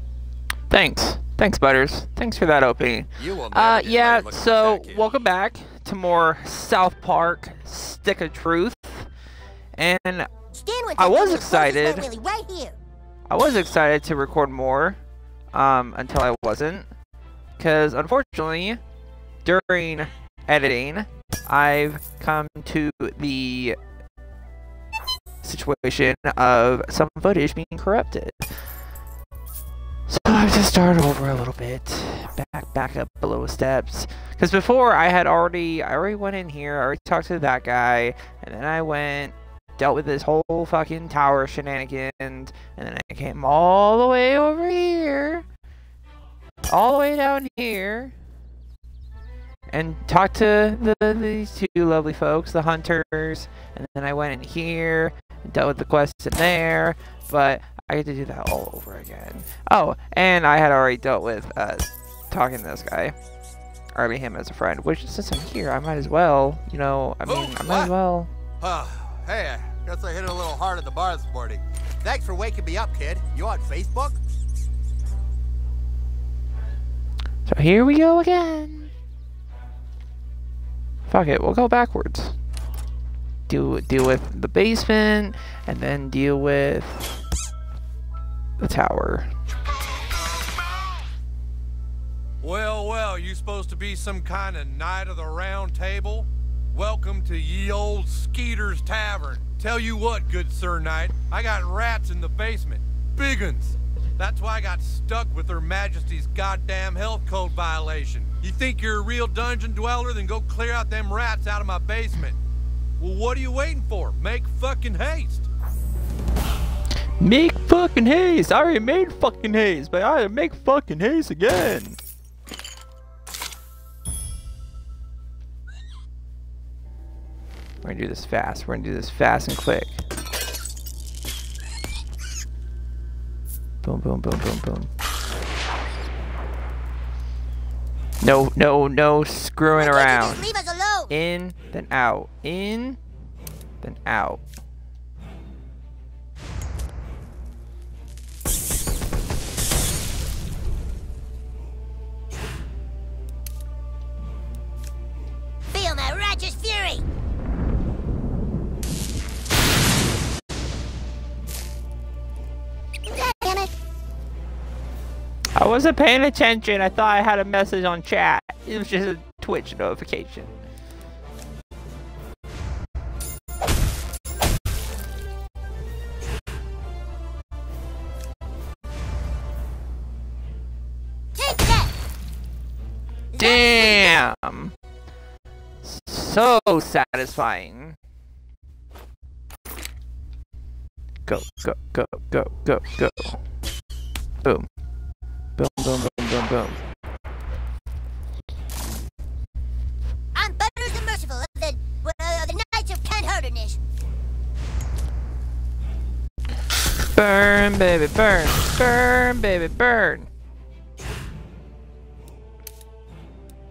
Thanks. Thanks, Butters. Thanks for that opening. Uh, yeah, so welcome back to more South Park Stick of Truth. And I was excited. Right here. I was excited to record more um, until I wasn't. Because unfortunately, during editing, I've come to the situation of some footage being corrupted. So I have to start over a little bit, back back up below steps. Because before I had already, I already went in here, I already talked to that guy, and then I went, dealt with this whole fucking tower shenanigans, and then I came all the way over here, all the way down here, and talked to the, these two lovely folks, the hunters, and then I went in here, and dealt with the quests in there, but I had to do that all over again. Oh, and I had already dealt with uh, talking to this guy, or I him as a friend, which since I'm here, I might as well, you know, I mean, Ooh, I might as well. Uh, hey, I guess I hit it a little hard at the bar this morning. Thanks for waking me up, kid. You on Facebook? So here we go again. Fuck it, we'll go backwards. Deal deal with the basement, and then deal with the tower. Well, well, you supposed to be some kind of knight of the round table? Welcome to ye old Skeeter's Tavern. Tell you what, good Sir Knight, I got rats in the basement. Big. That's why I got stuck with Her Majesty's goddamn health code violation. You think you're a real dungeon dweller? Then go clear out them rats out of my basement. Well, what are you waiting for? Make fucking haste. Make fucking haste. I already made fucking haste, but I make fucking haste again! We're gonna do this fast. We're gonna do this fast and quick. Boom, boom, boom, boom, boom. No, no, no screwing around. Leave us alone. In, then out. In, then out. Wasn't paying attention. I thought I had a message on chat. It was just a Twitch notification. Damn! So satisfying. Go, go, go, go, go, go. Boom. Boom, boom, boom, boom, boom. I'm Butters the Merciful of the, uh, the Knights of Canharderness. Burn, baby, burn. Burn, baby, burn.